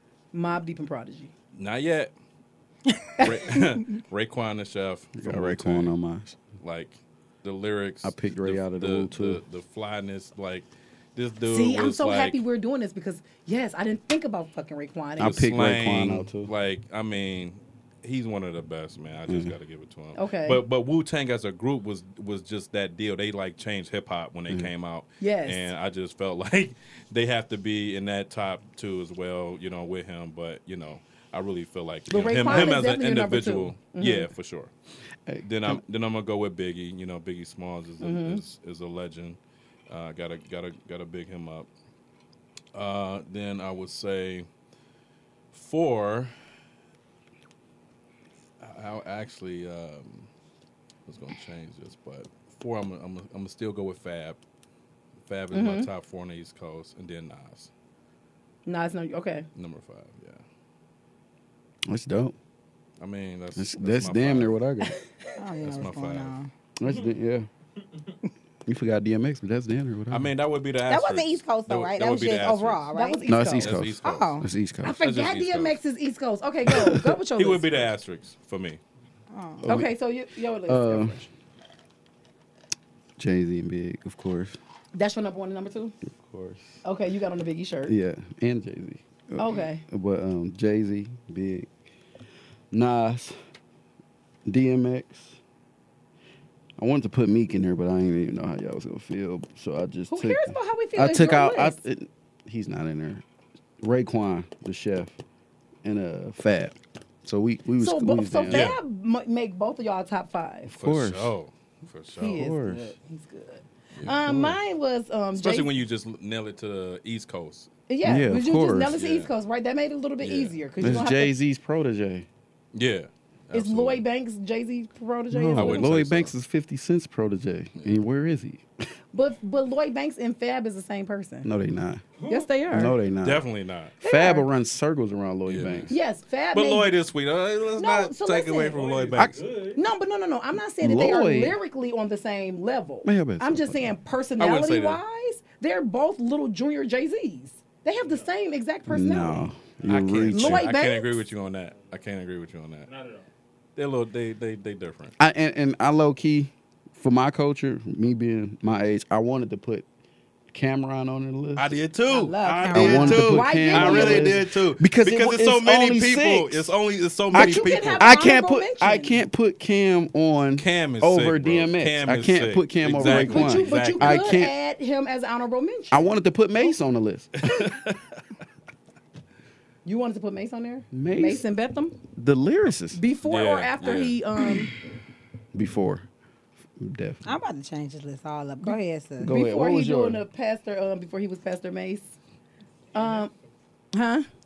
Mob Deep and Prodigy. not yet. Ray, Raekwon the chef. I from got Raekwon Wu-Tang. on mine. Like the lyrics. I picked Ray out of the Wu, too. The, the flyness, like this dude. See, I'm was, so like, happy we're doing this because yes, I didn't think about fucking Raekwon. I the picked Raekwon slang, out, too. Like I mean, he's one of the best, man. I just got to give it to him. Okay. But but Wu Tang as a group was was just that deal. They like changed hip hop when they came out. Yes. And I just felt like they have to be in that top two as well. You know, with him, but you know. I really feel like you But know, him, Raekwon him is as an definitely your number two. Mm-hmm. individual, yeah, for sure. Hey, Then I'm then I'm gonna go with Biggie. You know, Biggie Smalls is a, Mm-hmm. is, is a legend. Uh, gotta gotta gotta big him up. Uh, then I would say four. I- I'll actually um, was gonna change this, but four. I'm gonna- I'm gonna- I'm gonna still go with Fab. Fab is Mm-hmm. my top four on the East Coast, and then Nas, Nas, no, okay. number five. Yeah, That's dope. I mean that's That's, my that's, damn five. near what I got. I don't even that's know what's my going five. on. That's da- yeah. You forgot DMX, but that's damn near what I got. I mean that would be the That wasn't asterisk. East Coast though, would- right? That, would was be the just overall, asterisk. right? That was no, it's East East That's Coast. East Coast. Oh, That's East I Coast. just forgot East DMX is East Coast. Okay, go. Go with your He list. would be the asterisk for me. Okay, so you, your list. Uh, Jay Z and Big, of course. That's your number one and number two? Of course. Okay, you got on the Biggie shirt. Yeah, and Jay Z. Okay. But um, Jay Z, Big, Nas, DMX. I wanted to put Meek in there, but I didn't even know how y'all was gonna feel, so I just Who took, cares about how we feel? I It's took your out. I, list. it- he's not in there. Raekwon, the chef, and uh, Fab. So we we was so we bo- was so down. Yeah. Fab mu make both of y'all top five. For course. sure. For sure. He is course. good. He's good. Um, mine was um, Especially Jay- when you just nail it to the East Coast. yeah, Yeah, but of you just course. nailed it to Yeah. East Coast, right? That made it a little bit Yeah. easier because you don't That's have Jay to. Z's protege. Yeah. Is absolutely. Lloyd Banks Jay Z protege? No, Is I it- wouldn't Lloyd say so. Banks is Fifty Cent's protege, and where is he? But but Lloyd Banks and Fab is the same person. no, they not. Yes, they are. No, they not. Definitely not. Fab are. will run circles around Lloyd Yeah. Banks. Yes, Fab. But made- Lloyd is sweet. Uh, Let's No, not so take away listen. from Lloyd is Banks. good. No, but no, no, no. I'm not saying that they are Lloyd. lyrically on the same level. Yeah, but I'm it's just not saying wouldn't personality say that. wise, they're both little junior Jay Z's. They have the same exact No, personality. you're I can't, reaching. Lloyd I Banks? can't agree with you on that. I can't agree with you on that. Not at all. They're a little, they, they, they different. I, and, and I low key, for my culture, me being my age, I wanted to put Cameron on the list. I did too. love I, Cameron. I did wanted to too. put Why you Cam I on the really list. did too. Because, it because wa- it's so many only people. six. It's only it's so I many can't, people. have I can't put honorable I mention. can't put Cam on Cam is over sick, bro. DMX. Cam I is can't sick. put Cam Exactly. over But Raekwon. you, but Exactly. you could I can't- add him as honorable mention. I wanted to put Mace on the list. you wanted to put Mace on there? Mace? Mason Betham? the lyricist Before Yeah, or after yeah. he um before, definitely. I'm about to change this list all up. Go ahead, sis. Go ahead. before What he was yours? doing the pastor um before he was Pastor Mace. Um Huh?